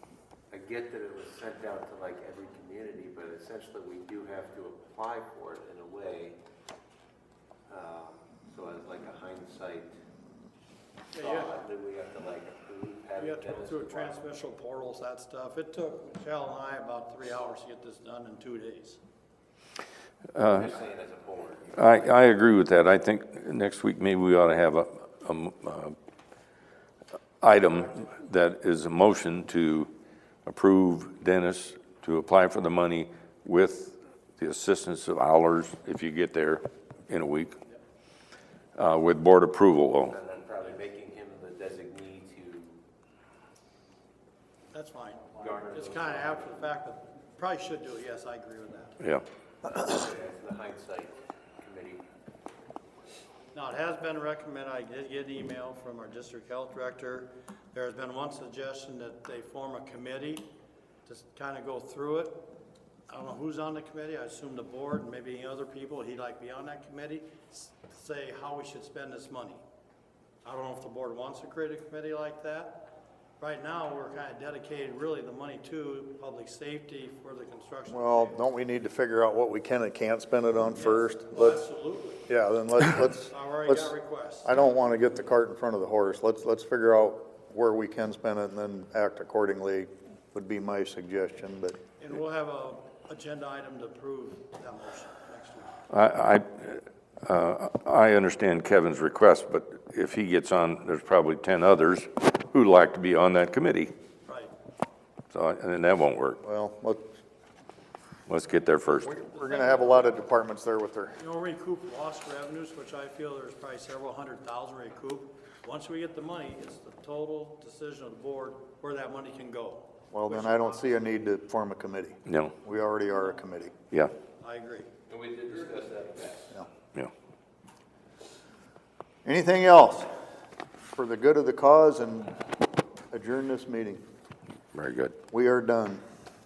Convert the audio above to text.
get that it was sent out to like every community, but essentially we do have to apply for it in a way. um, So as like a hindsight Yeah, you have- thought, then we have to like approve having You have to go Dennis through apply. transmission portals, that stuff. It took Michelle and I about three hours to get this done in two days. I'm just saying as a board. I, I agree with that. I think next week, maybe we ought to have a, a m- uh, item that is a motion to approve Dennis to apply for the money with the assistance of Allers, if you get there in a week, uh, with board approval, Oh, though. And then probably making him the designee to That's fine. garner It's those, kind of after the fact, but probably should do it. Yes, I agree with that. Yeah, as the hindsight committee. Now, it has been recommended, I did get an email from our district health director. There has been one suggestion that they form a committee to kind of go through it. I don't know who's on the committee, I assume the board, and maybe any other people, he'd like be on that committee, s- say how we should spend this money. I don't know if the board wants to create a committee like that. Right now, we're kind of dedicated really the money to public safety for the construction. Well, don't we need to figure out what we can and can't spend it on first? Well, Let's, Absolutely, yeah, then let's, let's, I already let's, got requests. I don't want to get the cart in front of the horse. Let's, let's figure out where we can spend it and then act accordingly would be my suggestion, but And we'll have a agenda item to approve that motion next week. I, I, uh, I understand Kevin's request, but if he gets on, there's probably ten others who'd like to be on that committee, Right. so, I- and that won't work. well, let, Let's get there first. we're going to have a lot of departments there with their, You know, recoup lost revenues, which I feel there's probably several hundred thousand recoup. Once we get the money, it's the total decision of the board where that money can go. well, then I don't see a need to form a committee. No, We already are a committee. yeah, I agree. And we did discuss that back. yeah. Anything else for the good of the cause and adjourn this meeting? Very good. We are done.